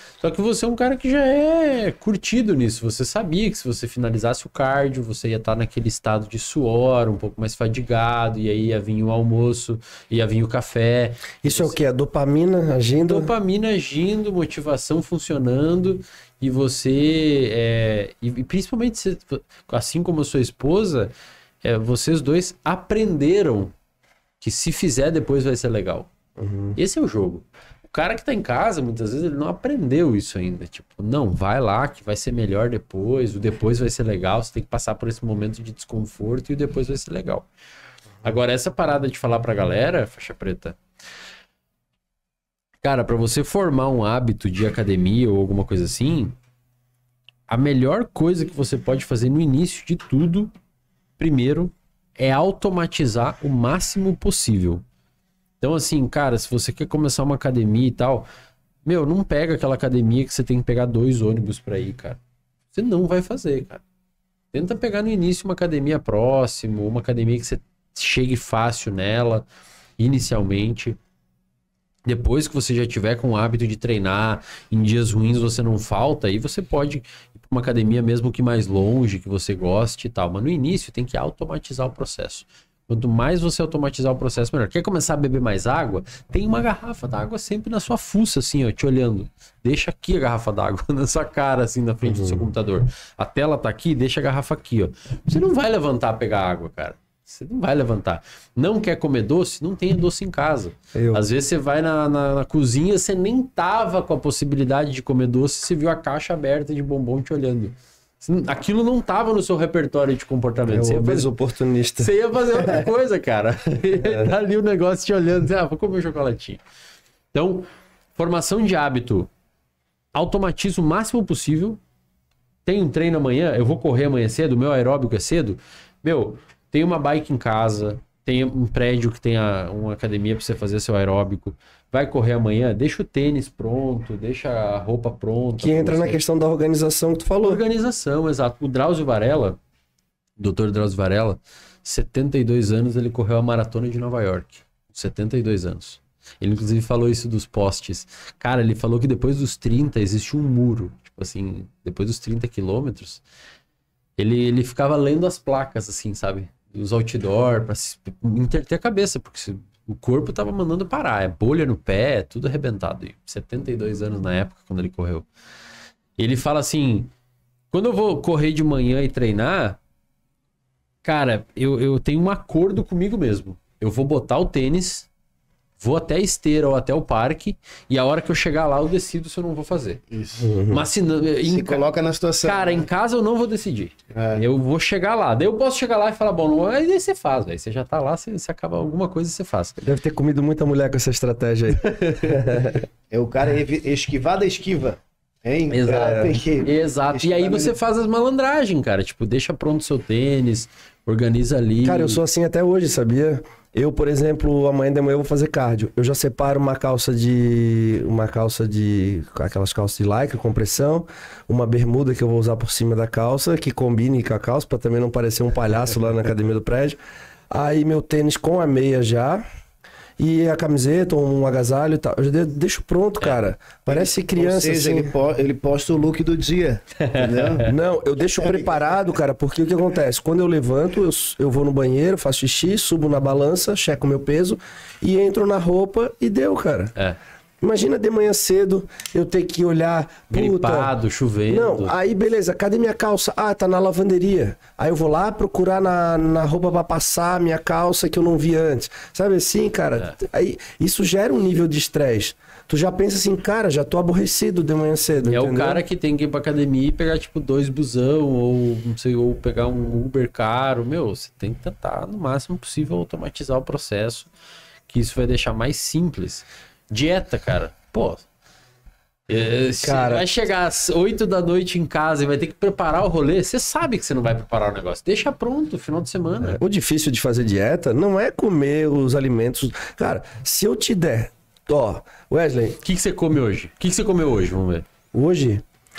Só que você é um cara que já é curtido nisso. Você sabia que se você finalizasse o cardio, você ia estar naquele estado de suor, um pouco mais fadigado, e aí ia vir o almoço, ia vir o café. Isso é o que? A dopamina agindo? Dopamina agindo, motivação funcionando, e você. é, e, principalmente, você- assim como a sua esposa, é, vocês dois aprenderam que se fizer depois vai ser legal. Esse é o jogo. O cara que tá em casa, muitas vezes, ele não aprendeu isso ainda. Tipo, não, vai lá que vai ser melhor depois, o depois vai ser legal, você tem que passar por esse momento de desconforto e o depois vai ser legal. Agora, essa parada de falar pra galera, faixa preta, cara, pra você formar um hábito de academia ou alguma coisa assim, a melhor coisa que você pode fazer no início de tudo, primeiro, é automatizar o máximo possível. Então, assim, cara, se você quer começar uma academia e tal, meu, não pega aquela academia que você tem que pegar dois ônibus pra ir, cara. Você não vai fazer, cara. Tenta pegar no início uma academia próximo, uma academia que você chegue fácil nela, inicialmente. Depois que você já tiver com o hábito de treinar, em dias ruins você não falta, aí você pode ir pra uma academia mesmo que mais longe, que você goste e tal. Mas no início tem que automatizar o processo. Quanto mais você automatizar o processo, melhor. Quer começar a beber mais água? Tem uma garrafa d'água sempre na sua fuça, assim, ó, te olhando. Deixa aqui a garrafa d'água na sua cara, assim, na frente do seu computador. A tela tá aqui, deixa a garrafa aqui, ó. Você não vai levantar pegar água, cara. Você não vai levantar. Não quer comer doce? Não tenha doce em casa. Eu. Às vezes você vai na, na, na cozinha, você nem tava com a possibilidade de comer doce, você viu a caixa aberta de bombom te olhando. Aquilo não tava no seu repertório de comportamento. É Você ia oportunista. você ia fazer outra coisa, cara. tá ali o negócio te olhando. Ah, vou comer um chocolatinho. Então, formação de hábito. Automatiza o máximo possível. Tem um treino amanhã, eu vou correr amanhã cedo, o meu aeróbico é cedo. Meu, tem uma bike em casa, tem um prédio que tem a- uma academia para você fazer seu aeróbico. Vai correr amanhã, deixa o tênis pronto, deixa a roupa pronta. Que entra na questão da organização que tu falou. Organização, exato. O Drauzio Varela, Dr. Drauzio Varela, 72 anos, ele correu a maratona de Nova York. 72 anos. Ele, inclusive, falou isso dos postes. Cara, ele falou que depois dos 30 existe um muro. Tipo assim, depois dos 30 quilômetros, ele, ele ficava lendo as placas, assim, sabe? Os outdoor, pra se interter a cabeça, porque se- o corpo tava mandando parar. É bolha no pé, é tudo arrebentado. E 72 anos na época, quando ele correu. Ele fala assim: quando eu vou correr de manhã e treinar, cara, eu, eu tenho um acordo comigo mesmo. Eu vou botar o tênis, vou até a esteira ou até o parque, e a hora que eu chegar lá eu decido se eu não vou fazer. Isso. Mas se não. em Se ca- coloca na situação. Cara, né? em casa eu não vou decidir. É. Eu vou chegar lá. Daí eu posso chegar lá e falar, bom, não, aí você faz, velho. Você já tá lá, você, você acaba alguma coisa você faz. Deve ter comido muita mulher com essa estratégia aí. É o cara esquivar da esquiva. Hein? Exato. Que- Exato. E aí você faz as malandragens, cara. Tipo, deixa pronto seu tênis, organiza ali. Cara, eu sou assim até hoje, sabia? Eu, por exemplo, amanhã de manhã eu vou fazer cardio. Eu já separo uma calça de. Uma calça de. Aquelas calças de lycra, compressão. Uma bermuda que eu vou usar por cima da calça, que combine com a calça, pra também não parecer um palhaço lá na academia do prédio. Aí meu tênis com a meia já. E a camiseta, um agasalho e tal. Eu já de- deixo pronto, cara. Parece criança, Ou seja, assim. ele, po- ele posta o look do dia. Entendeu? Não, eu deixo preparado, cara, porque o que acontece? Quando eu levanto, eu, eu vou no banheiro, faço xixi, subo na balança, checo o meu peso e entro na roupa e deu, cara. É. Imagina de manhã cedo eu ter que olhar, puta. Gripado, chovendo. Não, aí beleza, cadê minha calça? Ah, tá na lavanderia. Aí eu vou lá procurar na, na roupa pra passar minha calça que eu não vi antes. Sabe assim, cara? É. Aí isso gera um nível de estresse. Tu já pensa assim, cara, já tô aborrecido de manhã cedo. É o cara que tem que ir pra academia e pegar, tipo, dois busão, ou não sei, ou pegar um Uber caro. Meu, você tem que tentar, no máximo possível, automatizar o processo, que isso vai deixar mais simples. Dieta, cara. Pô. é, Você Cara- vai chegar às 8 da noite em casa e vai ter que preparar o rolê. Você sabe que você não vai preparar o negócio. Deixa pronto, final de semana. O difícil de fazer dieta não é comer os alimentos. Cara, se eu te der. Ó, Wesley, O que, que você come hoje? O que, que você comeu hoje? Vamos ver. hoje